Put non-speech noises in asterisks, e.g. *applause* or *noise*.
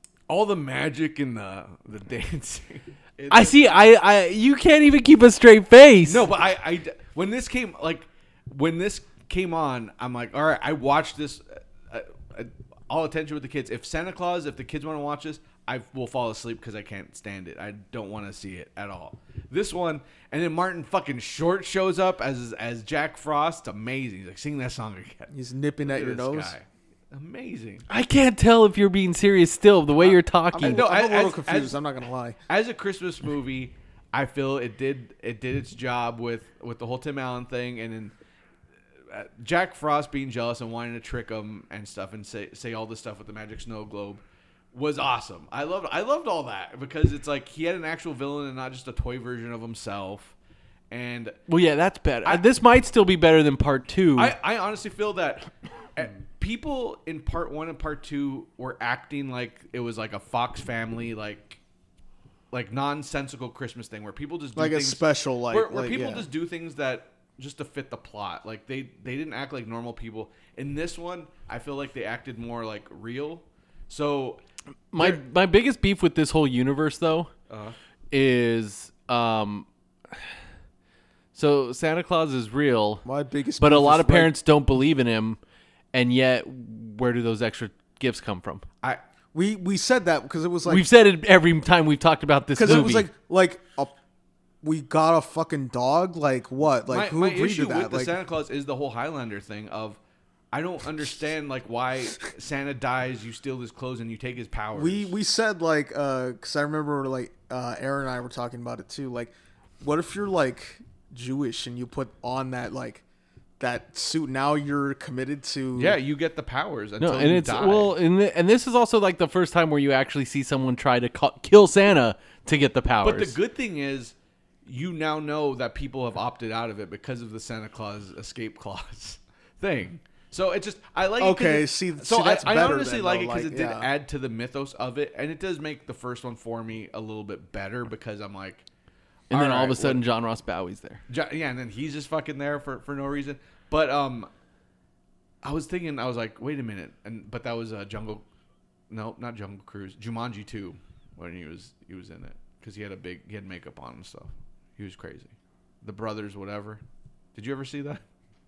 all the magic and the the dancing. It- I see. I, I, you can't even keep a straight face. No, but I, I when this came like when this came on, I'm like, all right, I watched this. Uh, uh, all attention with the kids. If Santa Claus, if the kids want to watch this, I will fall asleep because I can't stand it. I don't want to see it at all. This one, and then Martin fucking Short shows up as as Jack Frost. Amazing. He's like, sing that song again. He's nipping at your This nose. guy. Amazing. I can't tell if you're being serious still. The way you're talking. I- no, I'm a as- little as- confused. I'm not gonna lie. as a Christmas movie, I feel it did it did its job with with the whole Tim Allen thing, and then uh, Jack Frost being jealous and wanting to trick him and stuff, and say say all this stuff with the magic snow globe was awesome. I loved I loved all that because it's like he had an actual villain and not just a toy version of himself. And Well, yeah, that's better. Uh, this might still be better than part two. I, I honestly feel that uh, people in part one and part two were acting like it was like a Fox Family like like nonsensical Christmas thing where people just do Like a things- special, like- where, where like, people yeah. just do things that just to fit the plot. Like they they didn't act like normal people. In this one, I feel like they acted more like real. So my my biggest beef with this whole universe though Uh-huh. is um so Santa Claus is real My biggest but a beef lot is of right- parents don't believe in him and yet where do those extra gifts come from I We we said that because it was like we've said it every time we've talked about this because movie it was like like a we got a fucking dog. Like what? Like who my, my agreed issue to that? with the Like Santa Claus is the whole Highlander thing of I don't understand like why Santa dies, you steal his clothes and you take his powers. uh, we we said like because I remember like uh, Aaron and I were talking about it too. Like what if you're like Jewish and you put on that like that suit? Now you're committed to *laughs* Yeah, you get the powers until No, and you it's die. well, and th- and this is also like the first time where you actually see someone try to ca- kill Santa to get the powers. But the good thing is, you now know that people have opted out of it because of the Santa Claus escape clause *laughs* thing. So it just I like it 'cause Okay, it- see- so see, that's I, I better honestly then, like though, it because like, it did yeah. add to the mythos of it, and it does make the first one for me a little bit better because I'm like, and then all of a alright, sudden, John Ross Bowie's there. Jo- yeah, and then he's just fucking there for, for no reason. But um, I was thinking, I was like, wait a minute, and but that was uh, Jungle, no, not Jungle Cruise, Jumanji two, when he was he was in it because he had a big he had makeup on and stuff. He was crazy. The brothers, whatever. Did you ever see that?